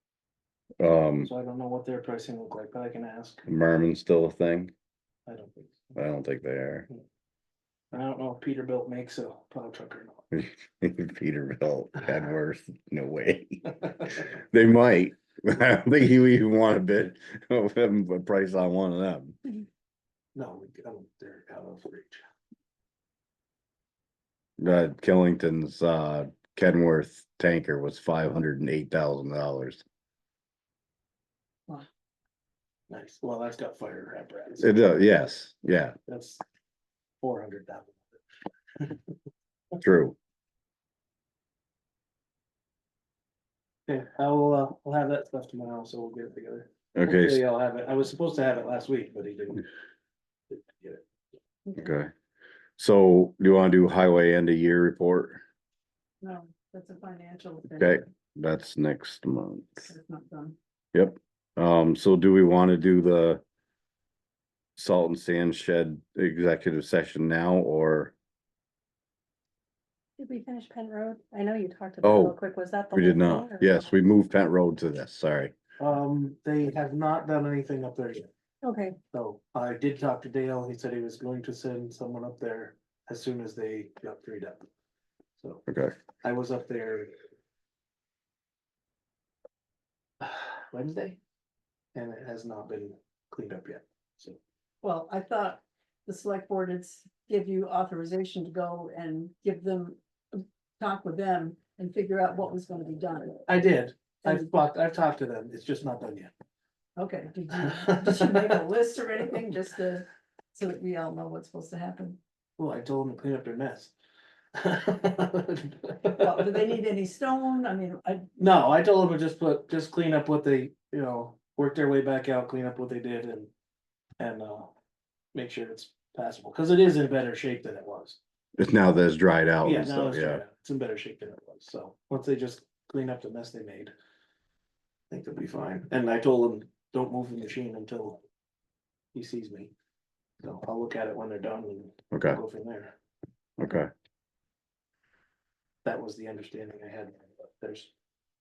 um, so I don't know what their pricing look like, but I can ask, Merman's still a thing. I don't think. I so. don't think they are. I don't know if Peterbilt makes a plow truck or not. Peterbilt, Edworth, no way. They might. I don't think you even want to bid of them, a price on one of them. No, we- I don't, they're out of reach. Uh, Killington's, uh, Kenworth tanker was five hundred and eight thousand dollars. Nice, well, that's got fire apparatus. It, uh, yes, yeah, That's four hundred thousand. true. Okay, I will, uh, we'll have that stuff tomorrow, so we'll get it together. Okay, s- Hopefully I'll have it. I was supposed to have it last week, but he didn't. didn't get it. okay. So do you want to do highway end of year report? No, that's a financial. thing. Okay, that's next month. That's not done. Um, so do we want to do the salt and sand shed executive session now or Did we finish Penn Road? I know you talked about it Oh, real quick. Was that the? we did whole not? thing, or- Yes, we moved Pent Road to this, sorry. Um, they have not done anything up there yet, Okay, so I did talk to Dale. He said he was going to send someone up there as soon as they got freed up. So Okay, I was up there. Wednesday? And it has not been cleaned up yet, so. Well, I thought the select board would s- give you authorization to go and give them, talk with them and figure out what was gonna be done. I did. I've And- talked, I've talked to them. It's just not done yet. Okay, did you, did you make a list or anything, just to, so that we all know what's supposed to happen? Well, I told them to clean up their mess. Well, do they need any stone? I mean, I, No, I told them to just put, just clean up what they, you know, work their way back out, clean up what they did and. And uh, make sure it's passable, cause it is in better shape than it was. it's now that it's dried out Yeah, and now stuff, it's, Oh, yeah. dried out. it's in better shape than it was, so once they just clean up the mess they made. I think they'll be fine, and I told them, don't move the machine until. He sees me. So I'll look at it when they're done and Okay, go from there. okay. That was the understanding I had, but there's.